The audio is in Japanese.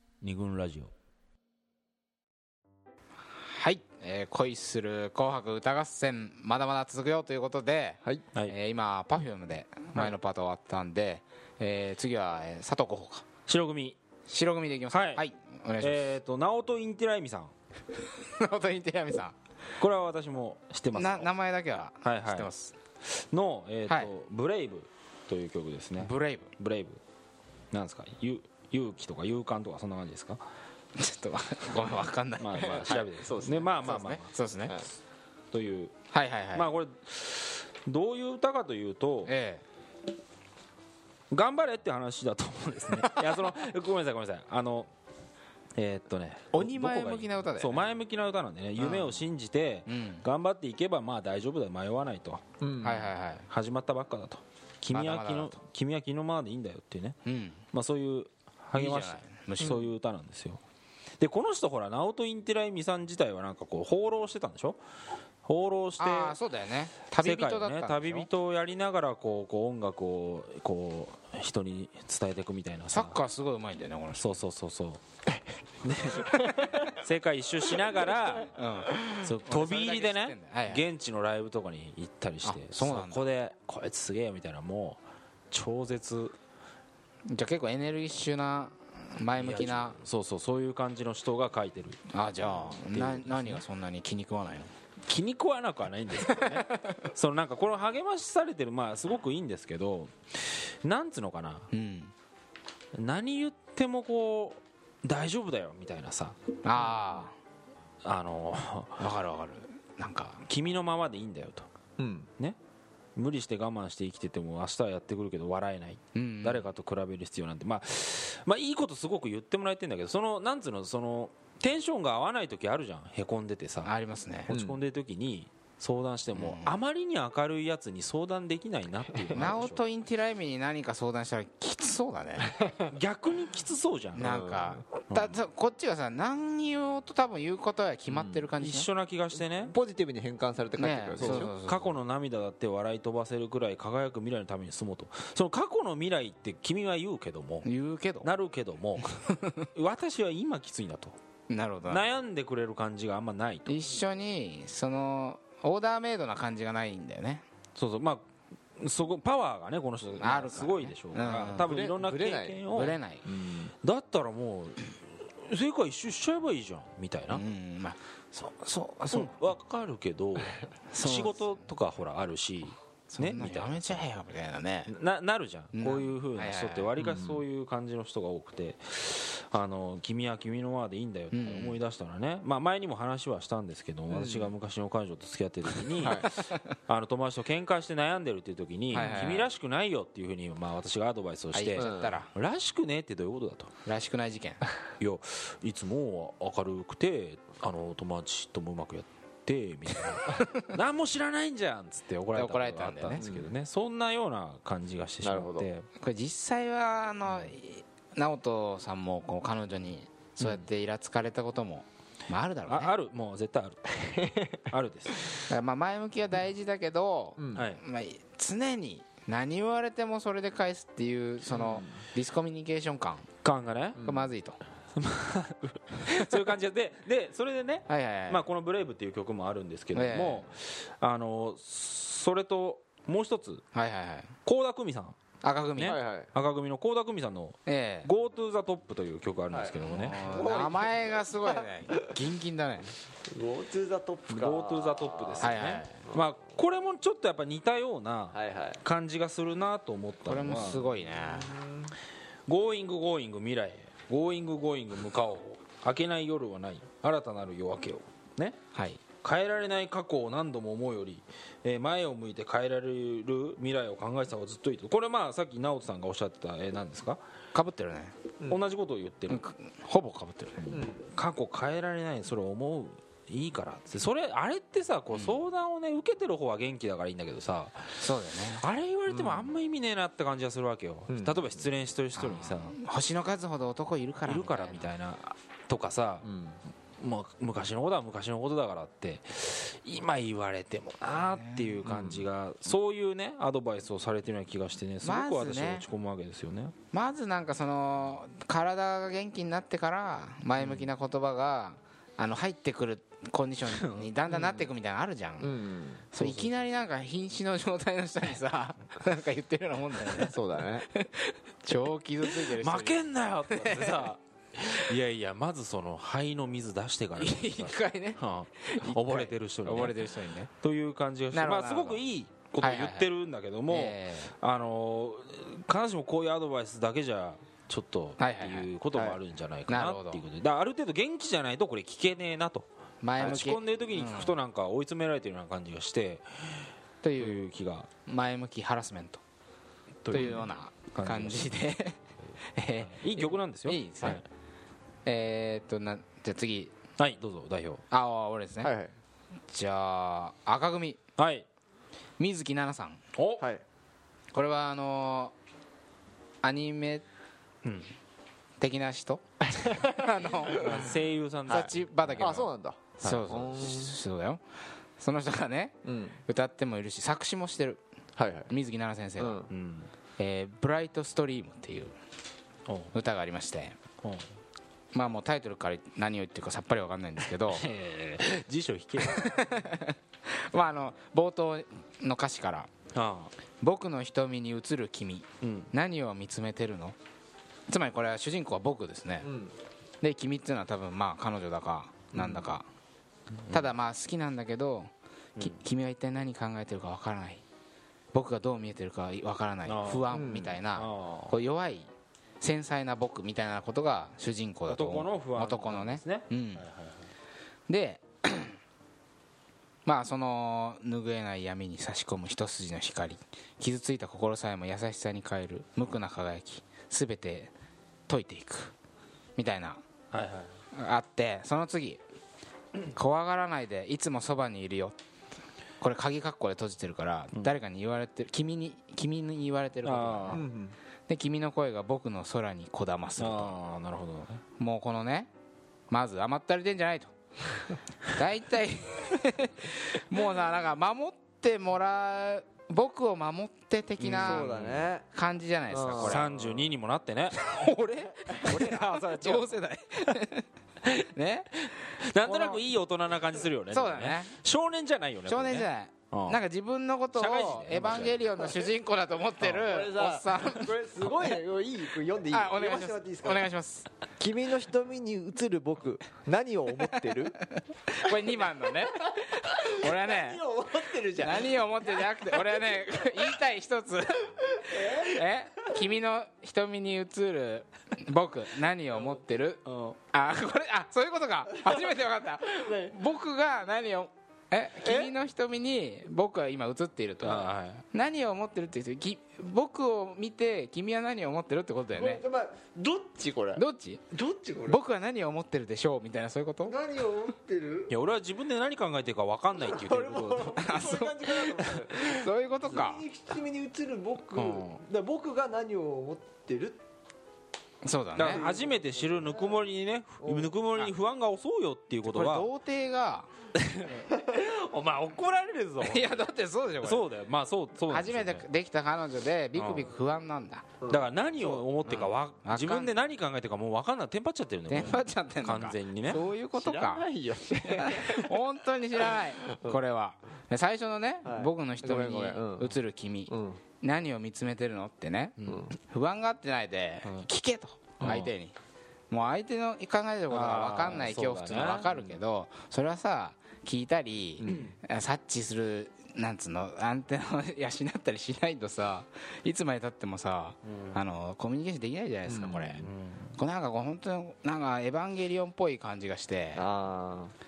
二軍ラジオはい、えー恋する紅白歌合戦まだまだ続くよということで、はいはいえー今 Perfume で前のパート終わったんで、えー次は、えー佐藤候補か白組白組でいきますかはいお願いします、えっ、ー、と直人インティライミさん本当に手紙さこれは私も知ってますんなよ名前だけは知はいはいってます、の、えーとはいブレイブ」という曲ですねブレイブ ブレイブなんですかゆ勇気とか勇敢とかそんな感じですかちょっとごめんわかんな いまあまあはい調べてそうですねまあまあまあ、まあそうですねそうですねという、はいはいはい、まあこれどういう歌かというとえ頑張れって話だと思うん ですねいやそのごめんなさいごめんなさいあのえーっとね鬼どこがいい前向きな歌だよねそう前向きな歌なんでね夢を信じてうん頑張っていけばまあ大丈夫だよ迷わないとうんえはいはいはい始まったばっかだと君はまだま昨だだ日と君は昨日ままでいいんだよっていうねうんまあそういう励ましいいじゃないむしろそういう歌なんですよでこの人ほら直人インティライミさん自体はなんかこう放浪してたんでしょ放浪してああそうだよね旅人だったんで世界しょをね旅人をやりながらこうこう音楽をこう人に伝えていくみたいなサさッカーすごいうまいんだよねこの人そうそうそうそうで世界一周しながらうんそう飛び入りでそれだけ知ねってんだよはいはい現地のライブとかに行ったりしてあそうなんだこでこいつすげえみたいなもう超絶じゃあ結構エネルギッシュな前向きなそうそうそういう感じの人が書いてるあじゃあな何がそんなに気に食わないの気に食わなくはないんですけど ねそのなんかこの励ましされてるまあすごくいいんですけどなんつうのかなうん何言ってもこう大丈夫だよみたいなさああの あわかるわかるなんか君のままでいいんだよとうんね無理して我慢して生きてても明日はやってくるけど笑えない、うん誰かと比べる必要なんて、まあ、まあいいことすごく言ってもらえてんだけどそのなんつうのそのテンションが合わない時あるじゃんへこんでてさありますね落ち込んでる時に相談しても、うんあまりに明るいやつに相談できないなっていうのがあナるでオ しょトインティライミに何か相談したらきつそうだね逆にきつそうじゃんなんかだだこっちがさ何をと多分言うことは決まってる感じ一ね緒な気がしてねポジティブに変換されて帰ってくるわけでしねえそうそうょ過去の涙だって笑い飛ばせるくらい輝く未来のために進もうとその過去の未来って君は言うけども言うけどなるけど も私は今きついなとなるほどな悩んでくれる感じがあんまないと一緒にそのオーダーメイドな感じがないんだよねそうそうまあそこパワーがねこの人あるからねすごいでしょうから、うん多分いろんな経ぶれない験をぶれないだったらもう世界一周しちゃえばいいじゃんみたいな、ううんんまあそうそうそうわかるけど そう仕事とかほらあるしそねんなみたいやなめちゃえよみたいなねななるじゃんなこういう風な人ってわりかしはいはいそういう感じの人が多くて「あの君は君のままでいいんだよ」って思い出したらね、まあ、前にも話はしたんですけど私が昔の彼女と付き合ってる時に、 あの友達と喧嘩して悩んでるっていう時にはいはい「はい君らしくないよ」っていう風にまあ私がアドバイスをあして言っちゃったら「らしくね」ってどういうことだとらしくない事件いやいつも明るくてあの友達ともうまくやってみたい な何も知らないんじゃんっつって怒られたことがあったんですけどねそんなような感じがしてしまっなるてこれ実際はあの直人さんもこう彼女にそうやってイラつかれたことも、まあ、あるだろうねああるもう絶対 あるあるです、だからまあ前向きは大事だけど、うんはい、まあ、常に何言われてもそれで返すっていうそのディスコミュニケーション感感がね、がまずいと、そういう感じでででそれでね、はいはいはい、まあ、この「ブレイブっていう曲もあるんですけども、あのそれともう一つはいはいはい倖田來未さん赤組、ねはいはい赤組の倖田來未さんのえ「え GoToTheTop」という曲があるんですけどもね、名前がすごいねギンギンだね Go to the top か Go to the top ですよね、はいはいまあ、これもちょっとやっぱ似たようなはいはい感じがするなと思ったこれのもはすごいね「Going Going 未来へ Going Going 向かおう明けない夜はない新たなる夜明けを」ねはい変えられない過去を何度も思うより、えー前を向いて変えられる未来を考えてた方がずっといいとこれまあさっき直人さんがおっしゃってた絵なんですか、かぶってるね同じことを言ってる、ほぼかぶってるね過去変えられないそれ思ういいからっつってそれあれってさこう相談をね受けてる方は元気だからいいんだけどさ、そうだよねあれ言われてもあんま意味ねえなって感じがするわけよ、例えば失恋してる人にさ星の数ほど男いるからいるからみみたいたいなとかさ、うんもう昔のことは昔のことだからって今言われてもなあっていう感じが、そういうねアドバイスをされてるような気がしてねすごくまず私ねは落ち込むわけですよね。まずなんかその体が元気になってから前向きな言葉があの入ってくるコンディションにだんだんなっていくみたいなのあるじゃん、うんそれいきなりなんか瀕死の状態の人にさなんか言ってるようなもんだよ ねそうだね超傷ついてる人に負けんなよって言って さいやいやまずその肺の水出してから、 一回ねはあ溺れてる人に、溺れね、てる人にねという感じがして、なるほまどあ、すごくいいことを言ってるんだけども、えあの必ずしもこういうアドバイスだけじゃちょっとはいっはていはいいうこともあるんじゃないかななるほどっていうことでだからある程度元気じゃないとこれ聞けねえなとー前向落きち込んでる時に聞くとなんか追い詰められてるような感じがしてとといういう気が前向きハラスメントというような感じで えいい曲なんですよいいですねはいーえーっとなじゃあ次はいどうぞ代表ああ俺ですね、はいはいじゃあ赤組はい水木奈々さんおはいこれはあのーアニメうん的な人あの声優さんです幸畑のあそうなんだそうそうそうだよその人がねうん歌ってもいるし作詞もしてるはいはい水木奈々先生うが、んうんえーブライトストリーム」っていうおう歌がありましておうまあもうタイトルから何を言ってるかさっぱりわかんないんですけどえー 辞書引けまああの冒頭の歌詞から ああ「僕の瞳に映る君うん何を見つめてるの?」つまりこれは主人公は僕ですね、うんで君っていうのは多分まあ彼女だかなんだか、ただまあ好きなんだけど、き君は一体何考えてるかわからない僕がどう見えてるかわからないあー不うん安みたいあな、あこう弱い繊細な僕みたいなことが主人公だと思う男の不安男のねですねうんで まあその拭えない闇に差し込む一筋の光傷ついた心さえも優しさに変える無垢な輝き全て解いていくみたいなはいはいあってその次怖がらないでいつもそばにいるよこれ鍵括弧で閉じてるから誰かに言われてる君に君に言われてることだああうんで君の声が僕の空にこだまするとああなるほどねもうこのねまず甘ったれてんじゃないと 大体 もうななんか守ってもらう僕を守って的そうだなね感じじゃないですかうんこれ32にもなってね俺俺らはさ同世代 ね なんとなくいい大人な感じするよねそうだね少年じゃないよね少年時これね代うんなんか自分のことを社会人だよね「エヴァンゲリオン」の主人公だと思ってるおっさんこれすごい ねいいこれ読んでいいあお願い読ましせてもまらっていいですすおか願いします君の瞳に映る僕何を思ってるこれ2番のね 俺はねを思ってるじ何を思ってじゃなくて俺は ね言いたい一つえ君の瞳に映る僕何を思ってるあこれあそういうことか初めて分かった僕が何をえ君の瞳に僕は今映っているとあはい何を思ってるって言ってき僕を見て君は何を思ってるってことだよねまあどっちこれどっちどっちこ僕は何を思ってるでしょうみたいなそういうこと何を思ってるいや俺は自分で何考えてるか分かんないって言 ってることだとあそうそういうことか君に映る僕だうかんら僕が何を思ってるそうだだからね初めて知るぬくもりにねぬくもりに不安が襲うよっていうこことれは童貞がお前怒られるぞいやだってそうでしょこれ そうだよまあそうそうなんで初すよめねてできた彼女でビクビク不安なんだだから何を思ってるかわうん自分で何考えてるかもう分かんないテンパっちゃってる電ね話ちゃってんのか完全にねそういうこと知らかないよ本当に知らないこれはで最初のねはい僕の瞳ごにめんごめんうん映る君うん何を見つめてるのってね不安がってないでうん聞けとうん相手にもう相手の考えてることが分かんなあいーそうだね恐怖っていうのは分かるけどそれはさ聞いたり察知するなんつうのアンテナを養ったりしないとさいつまでたってもさあのコミュニケーションできないじゃないですかこれこれなんかこう本当になんかエヴァンゲリオンっぽい感じがしてあ